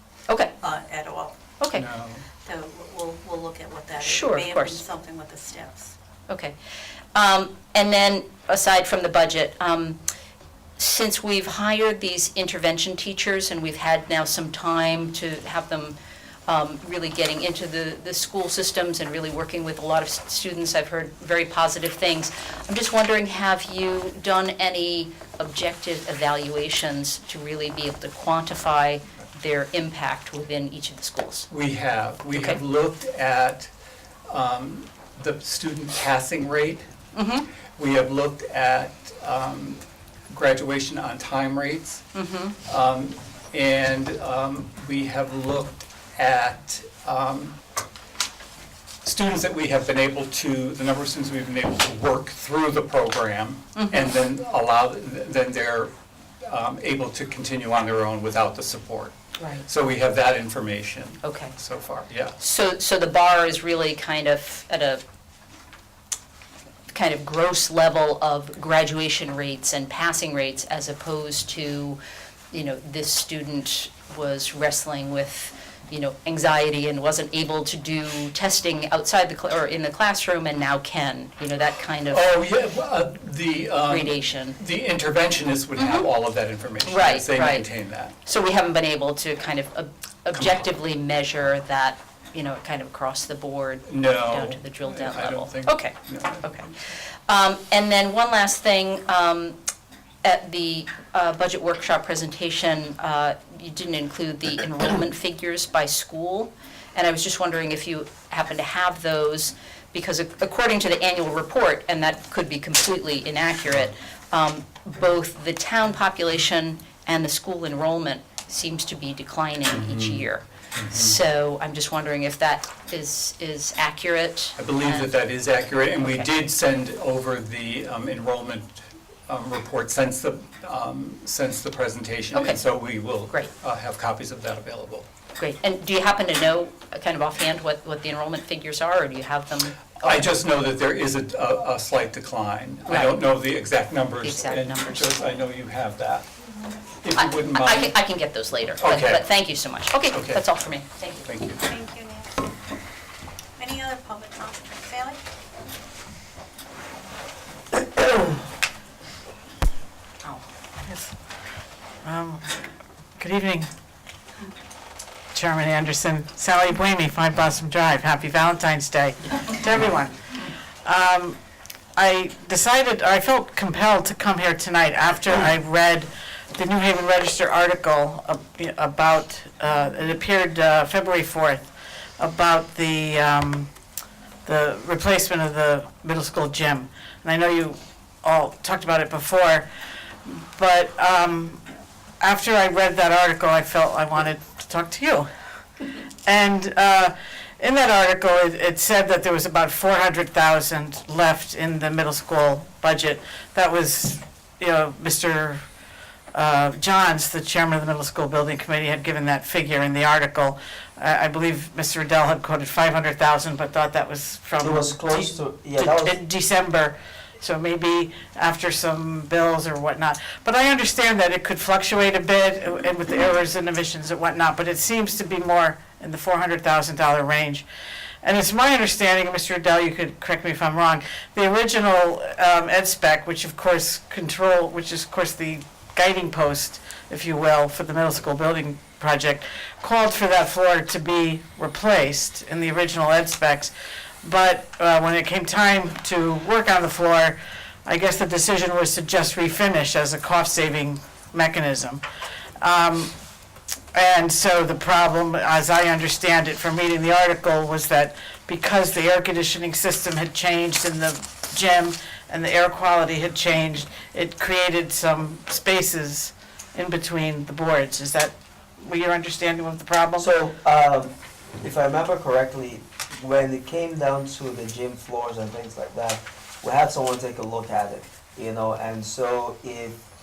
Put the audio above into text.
Okay, uh, at all. okay, No. So we'll, we'll look at what that is. Sure, of It may have been course. something with the steps. okay. Um, And then, aside from the budget, um, since we've hired these intervention teachers and we've had now some time to have them um, really getting into the, the school systems and really working with a lot of s- students, I've heard very positive things. I'm just wondering, have you done any objective evaluations to really be able to quantify their impact within each of the schools? We have. We have Okay. looked at um, the student passing rate. Mhm. We have looked at um, graduation on time rates. Mm-hmm. Um, And um, we have looked at um, students that we have been able to, the number of students we've been able to work through the program Mm-hmm. and then allow, then they're um, able to continue on their own without the support. Right. So we have that information Okay. so far, yeah. So, so the bar is really kind of at a kind of gross level of graduation rates and passing rates as opposed to, you know, this student was wrestling with, you know, anxiety and wasn't able to do testing outside the, cl- or in the classroom and now can, you know, that kind of Oh, yeah, well, uh, the, um, gradation. the interventionist would have all of that information. Mm-hmm. Right, as They right. maintain that. So we haven't been able to kind of ob- objectively measure that, you know, kind of across the board. No. Down to the drill down I don't level. think- Okay, no, I don't okay. Um, And then one last thing, um, at the uh, budget workshop presentation, uh, you didn't include the enrollment figures by school, and I was just wondering if you happen to have those, because ac- according to the annual report, and that could be completely inaccurate, um, both the town population and the school enrollment seems to be declining each Mm-hmm. year. So I'm just wondering if that is, is accurate. I believe that and- that is accurate, and we Okay. did send over the um, enrollment um, report since the, um, since the presentation. Okay. And so we will Great. uh, have copies of that available. Great, and do you happen to know, uh, kind of offhand, what, what the enrollment figures are, or do you have them? I just know that there is a- a a slight decline. I Right. don't know the exact numbers. Exact and numbers. Joyce, I know you have that, if I- you wouldn't I- I can- mind. I can get those later, but, Okay. but thank you so much. Okay, Okay. that's all for me, thank you. Thank you. Thank you, Nancy. Any other public comment? Sally? Oh, Yes. Um, Good evening, Chairman Anderson. Sally Blamey, 5 Blossom Drive. Happy Valentine's Day to everyone. Um, I decided, I felt compelled to come here tonight after I read the New Haven Register article ab- about, uh, it appeared uh, February 4th, about the, um, the replacement of the middle school gym. And I know you all talked about it before, but um, after I read that article, I felt I wanted to talk to you. And uh, in that article, it, it said that there was about 400,000 left in the middle school budget. That was, you know, Mr. Uh, Johns, the chairman of the middle school building committee, had given that figure in the article. I, I believe Mr. Riddell had quoted 500,000, but thought that was from. It was de- close to, yeah, that was, in December, so maybe after some bills or whatnot. But I understand that it could fluctuate a bit uh, and with the errors and emissions and whatnot, but it seems to be more in the four hundred thousand dollar range. And it's my understanding, and Mr. Adele, you could correct me if I'm wrong, the original um, ed spec, which of course control, which is of course the guiding post, if you will, for the middle school building project, called for that floor to be replaced in the original ed specs. But uh, when it came time to work on the floor, I guess the decision was to just refinish as a cost-saving mechanism. Um, And so the problem, as I understand it from reading the article, was that because the air conditioning system had changed in the gym and the air quality had changed, it created some spaces in between the boards. Is that your understanding of the problem? so, um, if I remember correctly, when it came down to the gym floors and things like that, we had someone take a look at it, you know, and so if